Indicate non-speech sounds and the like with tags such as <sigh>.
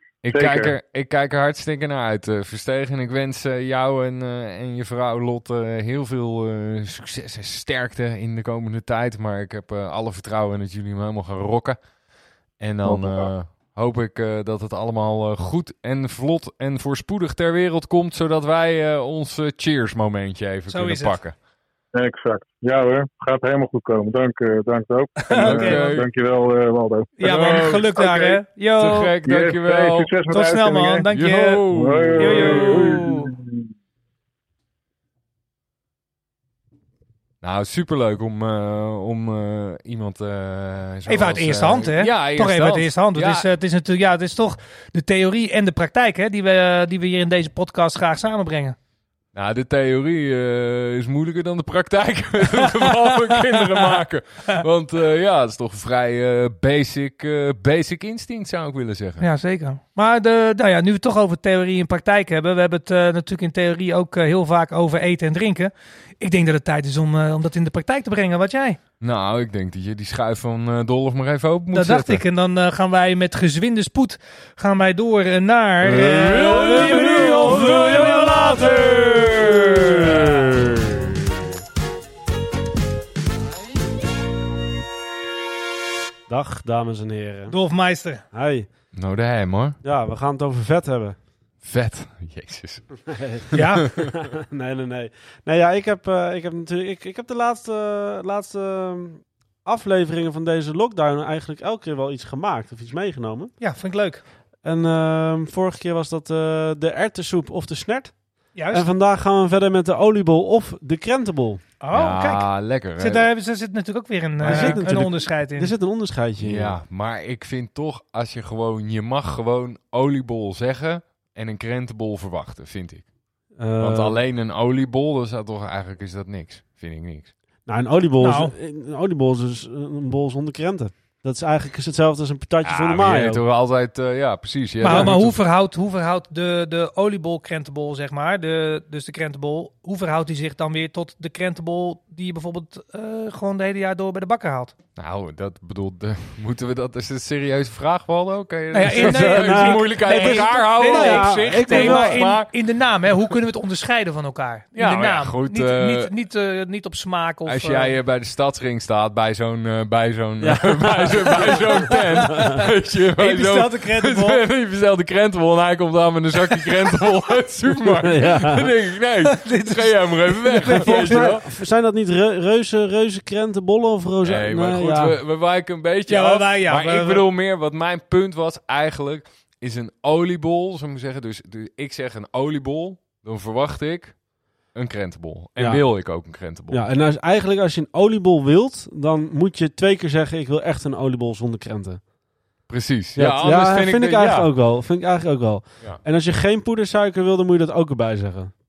Ik kijk, er, ik kijk er hartstikke naar uit, uh, Verstegen. En ik wens uh, jou en, uh, en je vrouw Lotte heel veel succes en sterkte in de komende tijd. Maar ik heb alle vertrouwen in dat jullie hem helemaal gaan rocken. En dan hoop ik uh, dat het allemaal uh, goed en vlot en voorspoedig ter wereld komt, zodat wij uh, ons cheers momentje even Zo kunnen pakken. Exact. Ja hoor, gaat helemaal goed komen. Dank, dank ook. <laughs> Okay. dankjewel Waldo. Ja man, geluk daar hè. Yo. Te gek, dankjewel. Yes, succes met Tot snel man, dank je. Yo. Yo. Yo. Nou, superleuk om, uh, om uh, iemand. Uh, even uit eerste hand, hè? Ja, toch even uit eerste hand. Ja. Het, is, het is natuurlijk, ja, het is toch de theorie en de praktijk, hè, die we, die we hier in deze podcast graag samenbrengen. Nou, de theorie uh, is moeilijker dan de praktijk. <laughs> Vooral voor kinderen maken. Want uh, ja, het is toch vrij uh, basic, basic instinct, zou ik willen zeggen. Ja, zeker. Maar de, nou ja, nu we het toch over theorie en praktijk hebben. We hebben het natuurlijk in theorie ook heel vaak over eten en drinken. Ik denk dat het tijd is om, om dat in de praktijk te brengen. Wat jij? Nou, ik denk dat je die schuif van Dolf maar even open moet dat zetten. Dat dacht ik. En dan gaan wij met gezwinde spoed gaan wij door naar... wil je nu of wil je later? Dag, dames en heren. Dolfmeister. Hi. Nou, de hem hoor. Ja, we gaan het over vet hebben. Vet, <laughs> jezus. <laughs> ja? nee, nee, nee. Nee, ja, ik heb, uh, ik heb natuurlijk, ik, ik heb de laatste, laatste ehm, afleveringen van deze lockdown eigenlijk elke keer wel iets gemaakt of iets meegenomen. Ja, vind ik leuk. En uh, vorige keer was dat uh, de erwtensoep of de snert. Juist. En vandaag gaan we verder met de oliebol of de krentenbol. Oh, ja, kijk. lekker. Zit daar, er zit natuurlijk ook weer een, uh, een onderscheid in. Er zit een onderscheidje in. Ja, maar ik vind toch, als je gewoon, je mag gewoon oliebol zeggen en een krentenbol verwachten, vind ik. Uh, Want alleen een oliebol, dat is toch eigenlijk is dat niks. Vind ik niks. Nou, een oliebol, nou. Is, een oliebol is dus een bol zonder krenten. Dat is eigenlijk is hetzelfde als een patatje ja, zonder mayo. toch altijd, uh, ja, precies. Ja, maar, maar hoe, verhoudt, hoe verhoudt de, de oliebol krentenbol, zeg maar, de, dus de krentenbol, hoe verhoudt die zich dan weer tot de krentenbol die je bijvoorbeeld uh, gewoon de hele jaar door bij de bakker haalt? Nou, dat bedoel, <laughs> moeten we dat, is een serieuze vraag, Waldo? Kan je nou ja, <laughs> in, nee, nou, elkaar houden nee, op zich? Ik nee, maar in, in, de naam, hè, hoe kunnen we het onderscheiden van elkaar? In ja, de naam, ja, goed, niet, uh, niet, niet, uh, niet, op smaak of... Als jij bij de stadsring staat, bij zo'n bij zo'n ja. <laughs> bij zo'n bij zo'n tent, weet je, je bestelt een krentenbol. je bestelt een krentenbol en hij komt aan met een zakje krentenbol uit de supermarkt. Dan denk ik, nee, ga jij maar even weg. Zijn dat niet reuze, reuze krentenbollen of roze? Nee, maar goed, we, wijken een beetje ja, af. Wij, ja, maar ik bedoel meer, wat mijn punt was eigenlijk, is een oliebol, zou ik zeggen. Dus, dus, ik zeg een oliebol, dan verwacht ik een krentenbol. En wil ik ook een krentenbol. Ja, en als, eigenlijk als je een oliebol wilt, dan moet je twee keer zeggen, ik wil echt een oliebol zonder krenten. Precies. Ja, ja, ja vind, ik, vind ik eigenlijk ook wel. Vind ik eigenlijk ook wel. En als je geen poedersuiker wil, dan moet je dat ook erbij zeggen.